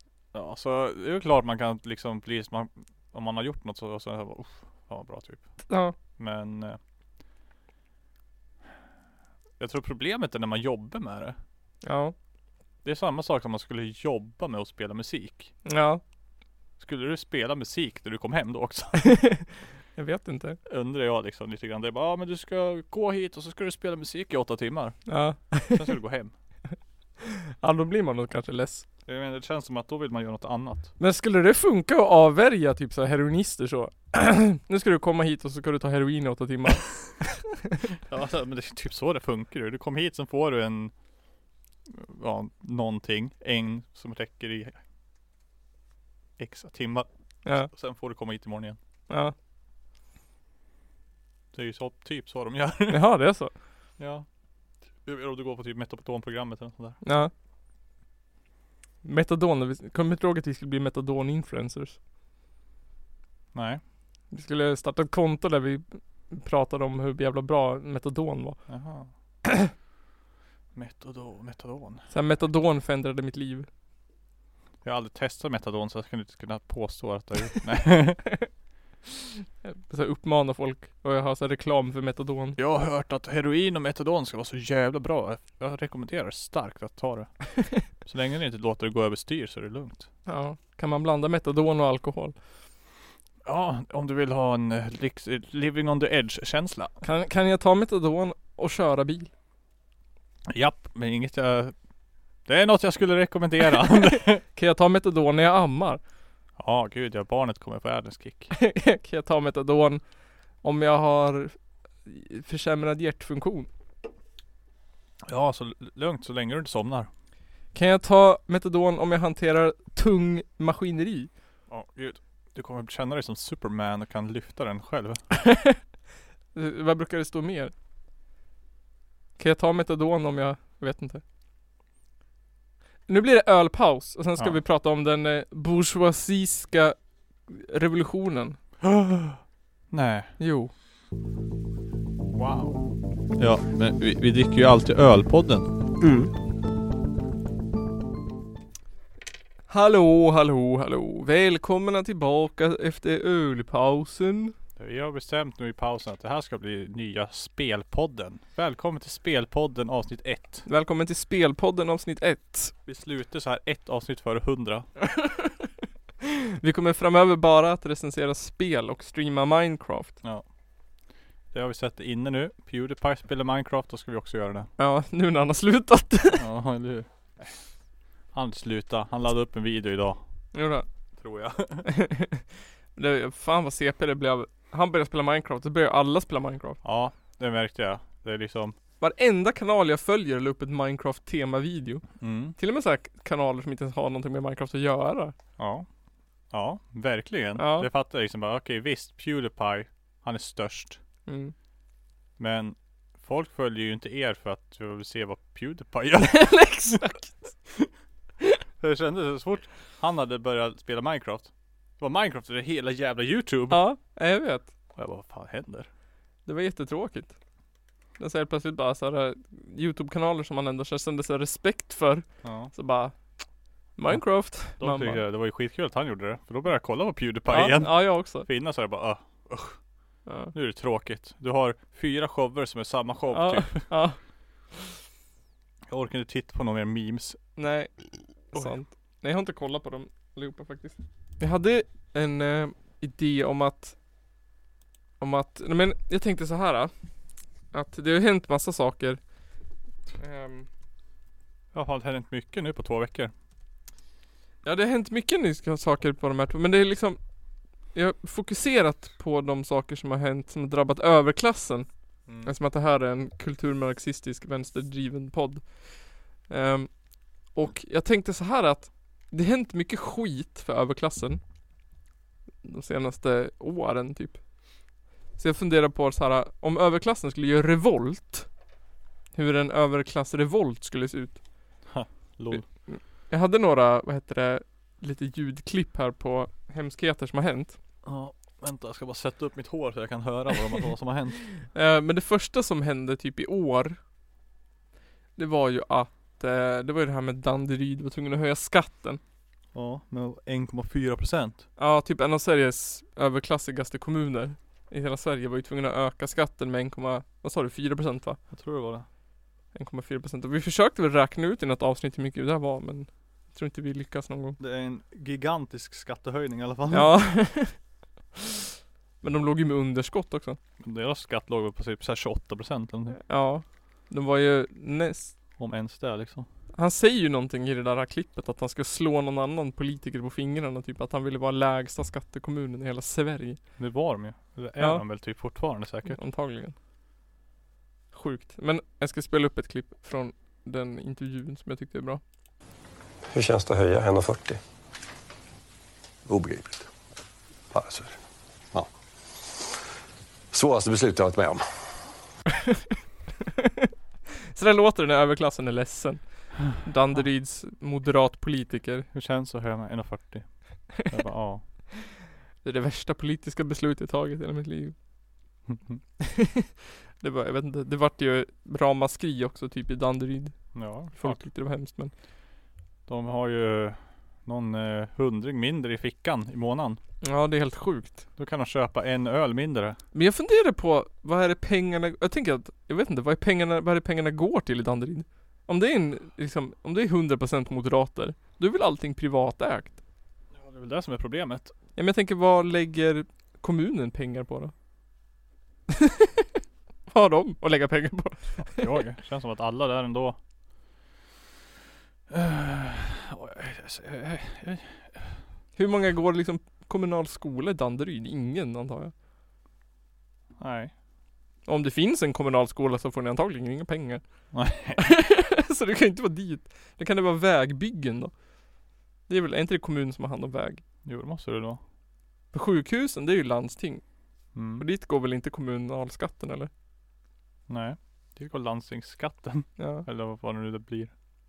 Ja, så det är ju klart man kan liksom bli, man, om man har gjort något så, så är det bara, usch, fan vad bra typ. Ja Men eh, Jag tror problemet är när man jobbar med det Ja, Det är samma sak som man skulle jobba med att spela musik ja, Skulle du spela musik när du kom hem då också? jag vet inte. Undrar jag liksom lite grann Det är bara, ah, men du ska gå hit och så ska du spela musik i åtta timmar Ja. Sen ska du gå hem ja, då blir man nog kanske less. Jag menar det känns som att då vill man göra något annat Men skulle det funka att avvärja typ så här heroinister så? nu ska du komma hit och så ska du ta heroin i åtta timmar. Ja men det är typ så det funkar ju Du kom hit sen får du en Ja, någonting En som räcker i X timmar ja, Sen får du komma hit imorgon igen ja. Det är ju så, typ så de gör Jaha, det är så. Ja. Eller om du går på typ metapotonprogrammet eller något sånt där. Ja. Metadon, vi- kommer inte ihåg att vi skulle bli metadon-influencers? Nej. Vi skulle starta ett konto där vi pratade om hur jävla bra metadon var. Jaha. Metadon, metadon. Så här, metadon förändrade mitt liv. Jag har aldrig testat metadon så jag skulle inte kunna påstå att det har gjort. Nej. Så här, uppmana folk och jag har så här, reklam för metadon. Jag har hört att heroin och metadon ska vara så jävla bra. Jag rekommenderar starkt att ta det. Så länge ni inte låter det gå överstyr så är det lugnt. Ja. Kan man blanda metadon och alkohol? Ja, om du vill ha en eh, riks- eh, living on the edge känsla. Kan, kan jag ta metadon och köra bil? Japp, men inget jag... Det är något jag skulle rekommendera. Kan jag ta metadon när jag ammar? Ja, gud ja. Barnet kommer få världens kick. kan jag ta metadon om jag har försämrad hjärtfunktion? Ja, så l- lugnt så länge du inte somnar. Kan jag ta metadon om jag hanterar tung maskineri? Ja, gud. Du kommer känna dig som Superman och kan lyfta den själv. Eh, Vad brukar det stå mer? Kan jag ta metadon om jag, jag vet inte. Nu blir det ölpaus och sen ska Ja. vi prata om den eh, bourgeoisiska revolutionen. Nej. Jo. Wow. Ja, men vi, vi dricker ju alltid ölpodden. Hallå, hallå, hallå. Välkomna tillbaka efter ölpausen. Vi har bestämt nu i pausen att det här ska bli nya spelpodden. Välkommen till spelpodden avsnitt 1. Välkommen till Spelpodden avsnitt 1. Vi slutar så här ett avsnitt före 100. Vi kommer framöver bara att recensera spel och streama Minecraft. Det har vi sett inne nu. Pewdiepie spelar Minecraft, då ska vi också göra det. Ja, nu när han har slutat. Ja, eller hur? Han sluta. Han laddade upp en video idag. Jo då. Tror jag. det, fan vad CP det blev. Han började spela Minecraft, då började alla spela Minecraft. Ja, det märkte jag. Det är liksom. Varenda kanal jag följer la upp ett Minecraft temavideo. Mm. Till och med så här kanaler som inte ens har någonting med Minecraft att göra. Ja. Ja, verkligen. Ja. Det fattar jag liksom bara. Okej, visst. Pewdiepie. Han är störst. Mm. Men folk följer ju inte er för att vi vill se vad Pewdiepie gör. Exakt. Det kändes så fort han hade börjat spela Minecraft. Det var Minecraft över hela jävla Youtube. Ja, jag vet. Och jag bara, vad fan händer? Det var jättetråkigt. Jag ser plötsligt bara så här eh, Youtube-kanaler som man ändå kände så här respekt för. Ja. Så bara Minecraft. Då Man tyckte bara, jag det var ju skitkul att han gjorde det. För då började jag kolla på Pewdiepie ja, igen. Ja, jag också. För innan så är jag bara, "Ah, Ja. nu är det tråkigt. Du har fyra shower som är samma show Ja, typ. ja. Jag orkar inte titta på några mer memes. Nej, Oj. sant. Nej jag har inte kollat på dem allihopa faktiskt. Jag hade en eh, idé om att Om att, nej, men jag tänkte så här. eh, Att det har hänt massa saker Ehm, Ja, fan, det har hänt mycket nu på två veckor. Ja det har hänt mycket nya saker på de här två, men det är liksom Jag har fokuserat på de saker som har hänt som har drabbat överklassen Eftersom att det här är en kulturmarxistisk vänsterdriven podd. Ehm, och jag tänkte så här att det har hänt mycket skit för överklassen. De senaste åren typ. Så jag funderar på så här om överklassen skulle göra revolt. Hur en överklassrevolt skulle se ut. Lol. Jag hade några, vad heter det, lite ljudklipp här på hemskheter som har hänt. Ja, vänta jag ska bara sätta upp mitt hår så jag kan höra vad, de, vad som har hänt. Eh, Men det första som hände typ i år Det var ju att eh, Det var ju det här med Danderyd var tvungen att höja skatten Ja, med 1,4 procent. Ja typ en av Sveriges överklassigaste kommuner I hela Sverige var ju tvungen att öka skatten med 1, vad sa du 4% va? Jag tror det var det. 1,4% och vi försökte väl räkna ut i något avsnitt hur mycket det där var men Jag tror inte vi lyckas någon gång Det är en gigantisk skattehöjning i alla fall. Ja Men de låg ju med underskott också Deras skatt låg väl på typ så här 28 procent eller någonting. Ja De var ju näst Om ens det liksom. Han säger ju någonting i det där här klippet att han ska slå någon annan politiker på fingrarna typ att han ville vara lägsta skattekommunen i hela Sverige Det var de ju. Det är Ja. de väl typ fortfarande säkert. antagligen Sjukt, men jag ska spela upp ett klipp från den intervjun som jag tyckte är bra Hur känns det att höja 1,40? Obegripligt. Passar. Ja. Svåraste beslut jag varit med om. Så där låter det när överklassen är ledsen Danderyds moderat politiker Hur känns det att höja med 1,40? Jag bara, ja. Det är det värsta politiska beslutet jag tagit i hela mitt liv Det var, jag vet inte, det vart ju ramaskri också typ i Danderyd ja, Folk folk. tyckte det var hemskt men De har ju någon eh, hundring mindre i fickan i månaden. Ja det är helt sjukt Då kan de köpa en öl mindre. Men jag funderar på, vad är det pengarna, jag tänker att, jag vet inte, vad är pengarna, vad är det pengarna går till i Danderyd? Om det är en, liksom, om det är 100% moderater, då är väl allting privatägt? Ja, det är väl det som är problemet. Ja men jag tänker, vad lägger kommunen pengar på då? vad har de att lägga pengar på? Jag känns som att alla där ändå. Eh, oj, eh, eh, Hur många går liksom kommunal skola i Danderyd? Ingen antar jag. Nej. Om det finns en kommunal skola så får ni antagligen inga pengar. Nej. så det kan ju inte vara dit. Då kan det vara vägbyggen då. Det är väl, är inte det kommunen som har hand om väg? Jo det måste det då. För sjukhusen, det är ju landsting. Och Mm. dit går väl inte kommunalskatten eller? Nej. Det går landstingsskatten. Ja. Eller vad det nu det blir.